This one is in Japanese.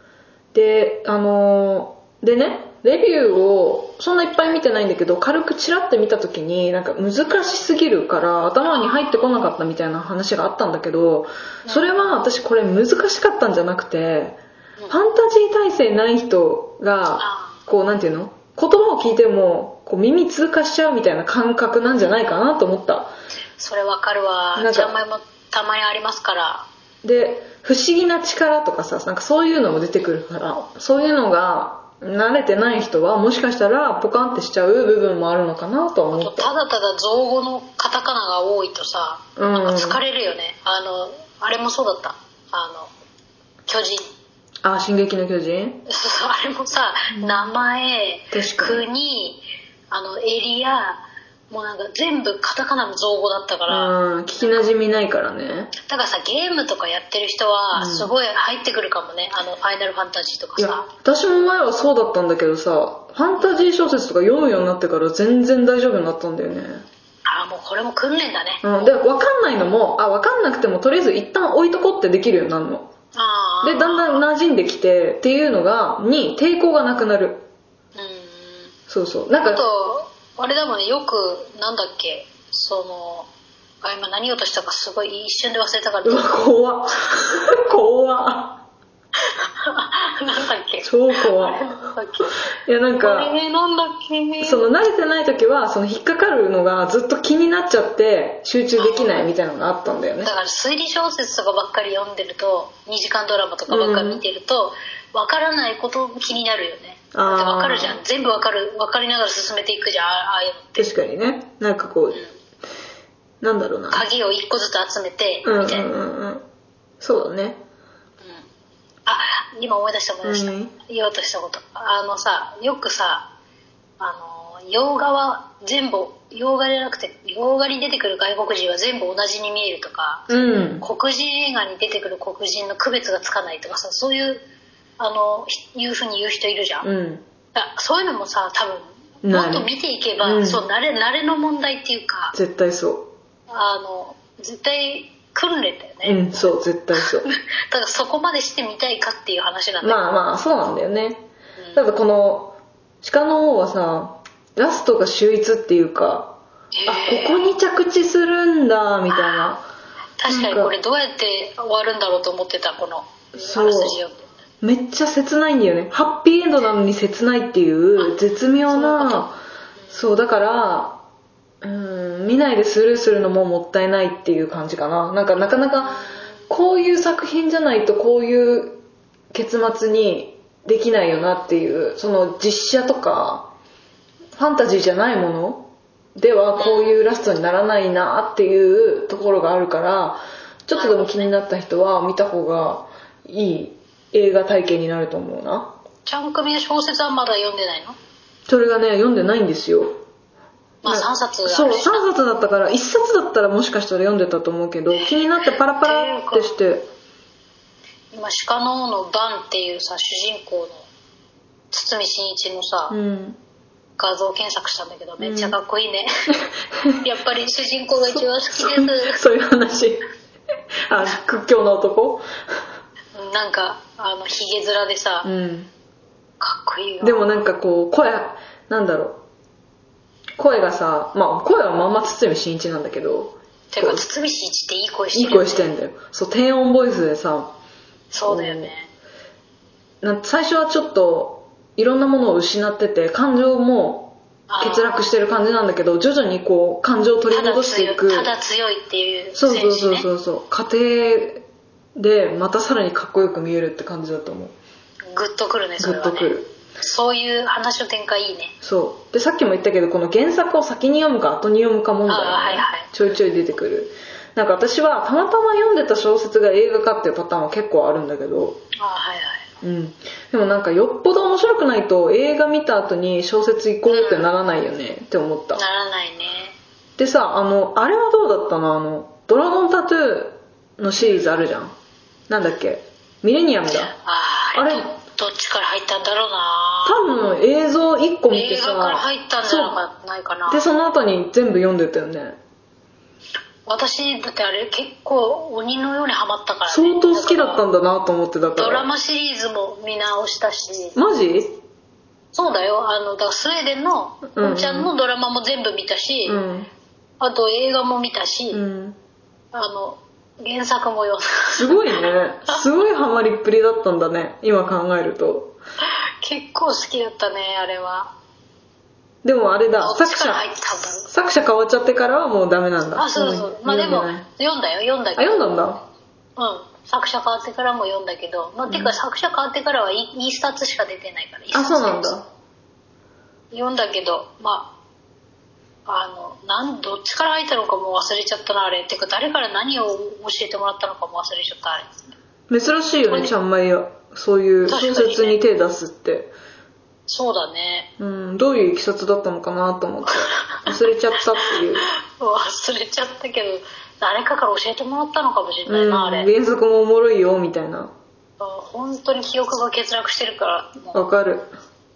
であのーでねレビューをそんないっぱい見てないんだけど軽くチラッて見た時になんか難しすぎるから頭に入ってこなかったみたいな話があったんだけどそれは私これ難しかったんじゃなくてファンタジー体制ない人があこうなんていうの言葉を聞いてもこう耳通過しちゃうみたいな感覚なんじゃないかなと思ったそれわかるわなんかジャマイもたまにありますからで不思議な力とかさなんかそういうのも出てくるからそういうのが慣れてない人はもしかしたらポカンってしちゃう部分もあるのかなとはあ思とっただただ造語のカタカナが多いとさ、うんなんか疲れるよねあのあれもそうだったあの巨人 あ「進撃の巨人あれもさ名前確かに国あのエリアもうなんか全部カタカナの造語だった」から、うん聞き馴染みないからねだからさゲームとかやってる人はすごい入ってくるかもね、あの「ファイナルファンタジー」とかいやさ私も前はそうだったんだけどさファンタジー小説とか読むようになってから全然大丈夫になったんだよねああもうこれも訓練だね、うんで分かんないのもあ分かんなくてもとりあえず一旦置いとこうってできるようになるのああでだんだん馴染んできてっていうのがに抵抗がなくなるうんそうそうなんあかとあれだもんねよくなんだっけそのあ今何をとしたかすごい一瞬で忘れたからうわ怖っ 怖っ なんだっけ超怖っなんだっけいやなんあかれなんだっけその慣れてない時はその引っかかるのがずっと気になっちゃって集中できないみたいなのがあったんだよねだから推理小説とかばっかり読んでると2時間ドラマとかばっかり見てると、わからないこと気になるよねあだーってわかるじゃん全部わかるわかりながら進めていくじゃんあああいうのって確かにねなんかこうなんだろうな鍵を1個ずつ集めてうんうみたいな、んうんうんそうだねあ今思い出した思い出した、うん言おうとしたことあのさよくさあの洋画は全部洋画じゃなくて洋画に出てくる外国人は全部同じに見えるとかうん黒人映画に出てくる黒人の区別がつかないとかさそういうあのひいうふうに言う人いるじゃん、うんあそういうのもさ多分なもるっと見ていけば、うんそう慣れ慣れの問題っていうか絶対そあの絶対訓練だよううね、んそう絶対そうだからそこまでしてみたいかっていう話なんだけど、まあまあそうなんだよねうんただこの鹿の王はさラストが秀逸っていうかあここに着地するんだみたいな確かにこれどうやって終わるんだろうと思ってたこのそうあらすじをめっちゃ切ないんだよねハッピーエンドなのに切ないっていう絶妙なそうだからうん見ないでスルーするのももったいないっていう感じかななんかなかなかこういう作品じゃないとこういう結末にできないよなっていうその実写とかファンタジーじゃないものではこういうラストにならないなっていうところがあるからちょっとでも気になった人は見た方がいい映画体験になると思うなちゃん組の小説はまだ読んでないのそれがね読んでないんですよまあね3冊あそうる3しな冊だったから1冊だったらもしかしたら読んでたと思うけど気になってパラパラってして今「鹿の王のバン」っていうさ主人公の堤真一のさ、うん画像検索したんだけどめっちゃかっこいい ね、やっぱり主人公が一番好きですそういう話あ屈強な男 なんかあのひげ面でさ、うんかっこいいよでもなんかこう声なんだろう声がさまあ声はまんま堤真一なんだけどてか堤真一っていい声しているい声してんだよそう低音ボイスでさそうだよねなん最初はちょっといろんなものを失ってて感情も欠落してる感じなんだけど徐々にこう感情を取りただ戻してい強くいただ強いっていうそう選手そねうそうそうそう家庭でまたさらにかっこよく見えるって感じだと思うグッとくるねそグれッはとねくるそういう話の展開いいねそうでさっきも言ったけどこの原作を先に読むか後に読むか問題がね、あーはいはいちょいちょい出てくるなんか私はたまたま読んでた小説が映画化っていうパターンは結構あるんだけどああはいはいうんでもなんかよっぽど面白くないと映画見た後に小説行こうってならないよねって思ったならないねでさあのあれはどうだったのあの「ドラゴンタトゥー」のシリーズあるじゃんなんだっけミレニアムだあああれどどっちから入ったんだろうな多分映像1個見て映さ画から入ったんじゃなかないかなそうでその後に全部読んでたよね私だってあれ結構鬼のようにハマったから、ね、相当好きだったかんだなと思ってだらかドラらマシリーズも見直したしマジそうだよあのだからスウェーデンのうんうんおんちゃんのドラマも全部見たし、うん、あと映画も見たし、うん、あの原作も読んだ すごいねすごいハマりっぷりだったんだね今考えると結構好きだったねあれはでもあれだどっ作ちか者ら入ってたんだろう作者変わっちゃってからはもうダメなんだあそうそう、まあでも読んでない読んだよ読んだあけど読んだんだうん作者変わってからも読んだけどまあてか作者変わってからはいいいスタしか出てないからあそうなん一冊だ読んだけどまああのなんどっちから入ったのかも忘れちゃったなあれてか誰から何を教えてもらったのかも忘れちゃったあれ珍しいよこねれちゃんまいやそういう確か小に説に手出すって、そうだねうんどういういきさつだったのかなと思って忘れちゃったっていう 忘れちゃったけど誰かから教えてもらったのかもしれなういんな、あれ原作もおもろいよみたいな本当に記憶が欠落してるからもわかるう